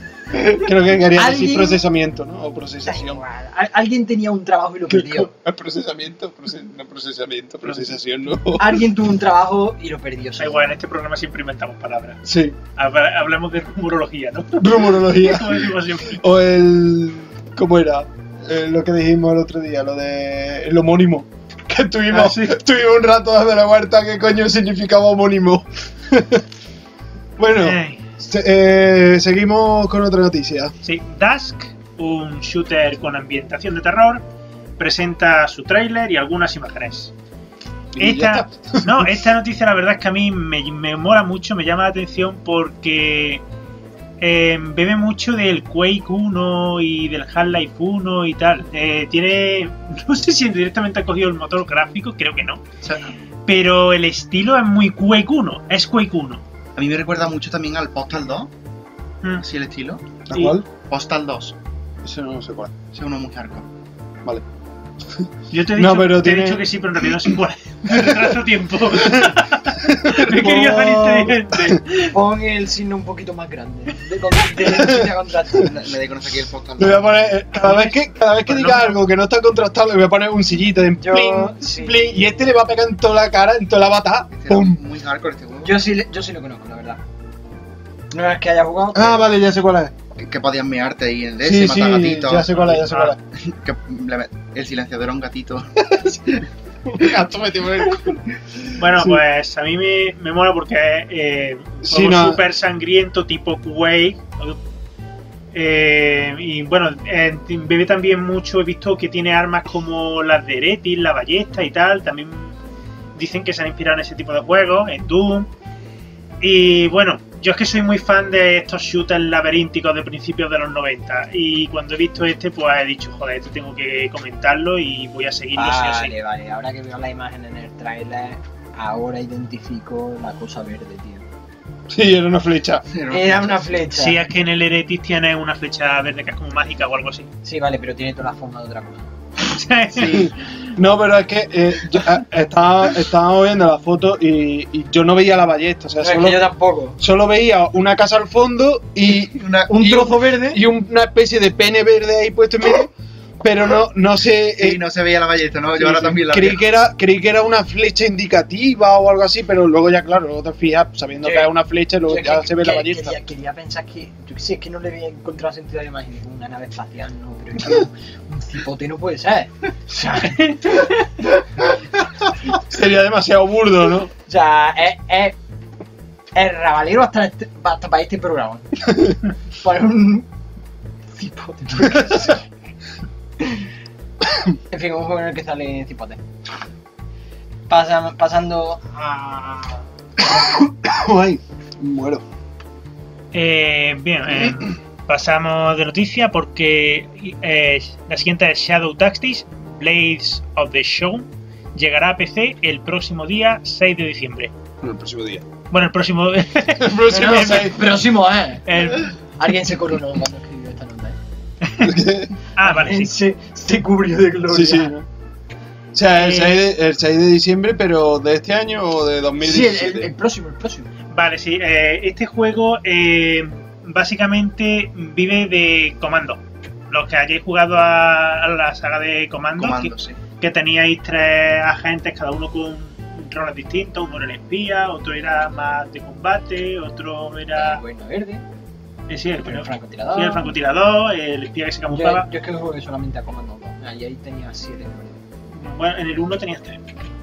Creo que quería decir procesamiento, ¿no? O procesación. Alguien tenía un trabajo y lo perdió. El procesamiento, proce- no procesamiento, procesización, no. Alguien tuvo un trabajo y lo perdió. Da igual, en este programa siempre inventamos palabras. Sí, Habla- Hablamos de rumorología, ¿no? rumorología. O el. ¿Cómo era? Eh, lo que dijimos el otro día, lo de. El homónimo. que estuvimos, Ah, sí. estuvimos un rato dando la vuelta qué coño significaba homónimo. bueno. Se- eh, seguimos con otra noticia. Sí, Dusk, un shooter con ambientación de terror, presenta su tráiler y algunas imágenes. Y Esta, no, esta noticia la verdad es que a mí me, me mola mucho, me llama la atención porque eh, bebe mucho del Quake 1 y del Half-Life 1 y tal. Eh, tiene, no sé si directamente ha cogido el motor gráfico, creo que no, pero el estilo es muy Quake 1, es Quake 1. A mí me recuerda mucho también al Postal 2, Mm. así el estilo. ¿La y- cual? Postal 2, Eso no sé cuál. ese es uno muy hardcore. Vale. Yo te he No, dicho, pero te he dicho que sí, pero en realidad no sé cuál. Me retraso tiempo. me quería ser inteligente. Pon el signo un poquito más grande. De, con- de, de contraste. Me me desconoce aquí el Postal Le voy a 2. poner, eh, cada vez que, cada vez que diga no. algo que no está contrastado, le voy a poner un sillito en Yo- plin, sí. plin, y este le va a pegar en toda la cara, en toda la bata. Este ¡Pum! muy hardcore este juego. Yo sí, le- yo sí lo conozco, la verdad. No es que haya jugado. Ah, vale, ya sé cuál es. Que, podías mearte ahí en el DS, Sí, sí, matar gatitos. ya sé cuál es, ya sé cuál es. Que met- el silenciador era un gatito. Gato metido por el culo. Bueno, Sí. pues a mí me, me mola porque es eh, un Sí, no. súper sangriento, tipo Quake. Eh, y bueno, eh, bebe también mucho. He visto que tiene armas como las de Eretis, la ballesta y tal. También dicen que se han inspirado en ese tipo de juegos, en Doom. Y bueno, yo es que soy muy fan de estos shooters laberínticos de principios de los 90. Y cuando he visto este, pues he dicho, joder, esto tengo que comentarlo y voy a seguirlo sí o sí. Vale, vale. Ahora que veo la imagen en el tráiler, ahora identifico la cosa verde, tío. Sí, era una flecha. Era una flecha. Si es que en el Eretis tiene una flecha verde que es como mágica o algo así. Sí, vale, pero tiene toda la forma de otra cosa. Sí. No, pero es que eh, yo, eh, estaba, estábamos viendo la foto y, y yo no veía la ballesta. O sea, No, es solo, que yo tampoco. solo veía una casa al fondo y Una- un y trozo verde y una especie de pene verde ahí puesto en medio. Pero no, no sé. Sí, eh, no se veía la ballesta, ¿no? sí, Yo ahora sí. también la creí que era Creí que era una flecha indicativa o algo así, pero luego ya, claro, luego te fijas sabiendo Sí. que es una flecha, luego ya que- se ve la ballesta. Quería, quería pensar que. Yo que sé, es que no le había encontrado sentido a la imagen. Una nave espacial, no, pero es que un, un cipote no puede ser. Sería demasiado burdo, ¿no? o sea es, es, es rabalero hasta, este- hasta para este programa. Para un cipote. sé. en fin, un juego en el que sale cipote. Pasa- pasando a. Ay, muero. Eh, bien, eh, pasamos de noticia porque eh, la siguiente es Shadow Tactics, Blades of the Show. Llegará a PC el próximo día 6 de diciembre. Bueno, el próximo día. Bueno, el próximo. El próximo Pero- seis. próximo, ¿eh? el- Alguien se coronó ah, vale, sí. Se, se cubrió de gloria. Sí, sí. O sea, el Eh, 6, de, el 6 de diciembre, pero ¿de este año o de Sí, el, 2017? el- el próximo, el próximo. Vale, sí. eh, este juego eh, básicamente vive de comando. Los que hayáis jugado a, a la saga de comando, que, sí. teníais tres agentes, cada uno con roles distintos. Uno era el espía, otro era más de combate, otro El era. bueno verde, eh, sí, el, francotirador. el francotirador, el espía que se camuflaba. yo es que jugué solamente a Comando 2. Ah, y ahí tenía 7. Bueno, en el 1 tenías tres.